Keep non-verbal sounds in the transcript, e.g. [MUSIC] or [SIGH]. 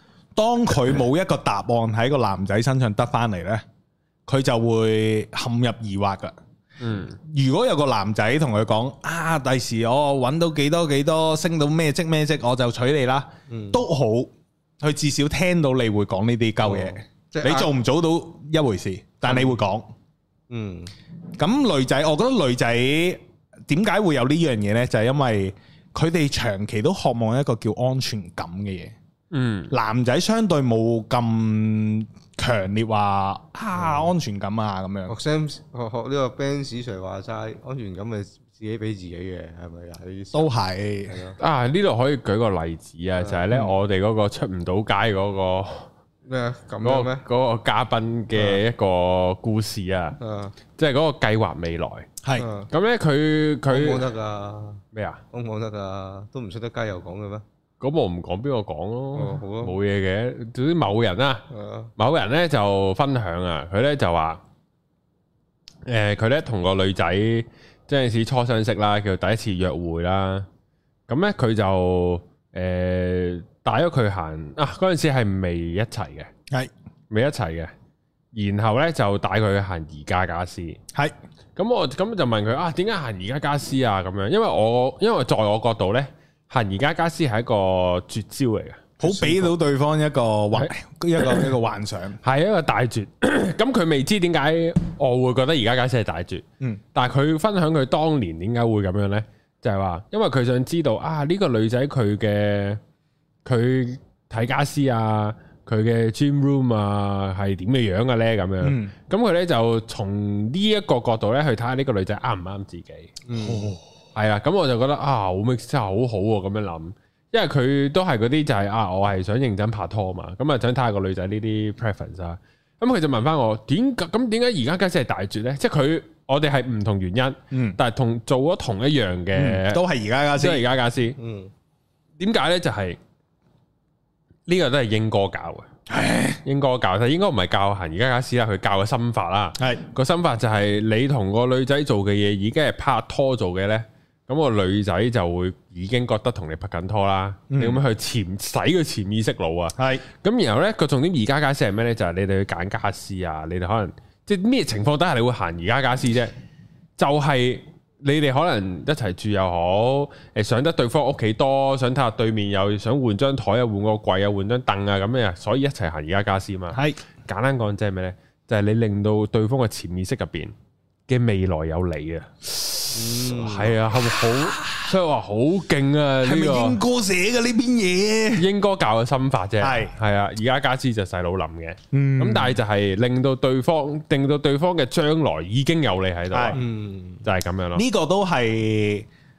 當佢冇一個答案喺個男仔身上得翻嚟呢，佢就會陷入疑惑噶。嗯，如果有個男仔同佢講啊，第時我揾到幾多幾多，升到咩職咩職，我就娶你啦，都好，佢至少聽到你會講呢啲鳩嘢。哦即係啊你做唔做到一回事，但你會講。嗯咁女仔，我覺得女仔點解會有呢樣嘢呢？就係、因為佢哋長期都渴望一個叫安全感嘅嘢。嗯男仔相對冇咁強烈話啊安全感啊咁學樣。 Sam 學學呢個 Ben Sir 話齋安全感係自己俾自己嘅，係咪啊？你都係係咯啊，呢度可以舉個例子嗯啊，就係咧我哋嗰個出唔到街嗰個咩啊咁樣嗰咩個？嗰個嘉賓嘅一個故事啊，啊即係嗰個計劃未來。係啊咁咧，佢講佢唔得㗎，咩啊？講唔得㗎，都唔出得街又講嘅咩？咁我唔講邊個講咯哦，好啊冇嘢嘅。總之某人啊，啊某人咧就分享啊，佢咧就話，誒、佢咧同個女仔即係時初相識啦，叫第一次約會啦。咁咧佢就誒、帶咗佢行啊，嗰陣時係未一齊嘅，係未一齊嘅。然後咧就帶佢去行宜家家私。係咁我咁就問佢啊，點解行宜家家私啊？咁樣，因為我因為在我角度咧，行宜家家私係一個絕招嚟嘅。好俾到對方一個幻一個 [LAUGHS] 一個幻想。係一個大絕， [COUGHS] 咁佢未知點解我會覺得而家假設係大絕，嗯，但係佢分享佢當年點解會咁樣呢？就係話因為佢想知道啊呢、個女仔佢嘅佢睇家私啊，佢嘅 gym room 啊係點嘅樣嘅呢？咁樣，嗯，咁佢呢就從呢一個角度呢去睇下呢個女仔啱唔啱自己，哦嗯係啦，咁我就覺得啊好 make 真係好好喎、咁樣諗。因為佢都係嗰啲就係、啊，我係想認真拍拖嘛，咁啊想睇下個女仔呢啲 preference 啊。咁佢就問翻我點解咁點解而家家姐係大絕咧？即係佢我哋係唔同原因，嗯但係同做咗同一樣嘅，都係而家家嗯即係先而。家家私。嗯點解咧？就係、呢、個都係英哥教嘅，英哥教，但應該唔係教行而家家私啦，佢教嘅心法啦。係個心法就係你同個女仔做嘅嘢已經係拍拖做嘅呢。咁、個女仔就會已經覺得同你拍緊拖啦。你咁樣去潛洗佢潛意識腦啊。係咁然後呢個重點而家家私係咩呢？就係、你哋去揀家私啊，你哋可能即係咩情況底下你會行而家家私啫？就係、你哋可能一齊住又好，誒想得對方屋企多，想睇下對面又想換張台啊、換個櫃啊、換張凳啊咁樣，所以一齊行而家家私嘛。係簡單講即係咩呢？就係、你令到對方嘅潛意識入邊嘅未來有你啊！係啊，係咪好？所以話好勁啊！嗯係呢、咪英個哥寫嘅呢篇嘢？英哥教嘅心法啫，係係啊！而家家私就細佬諗嘅，咁、嗯但係就係令到對方，令到對方嘅將來已經有你喺度啊，Ừ. 係嗯就係咁樣咯。呢個都係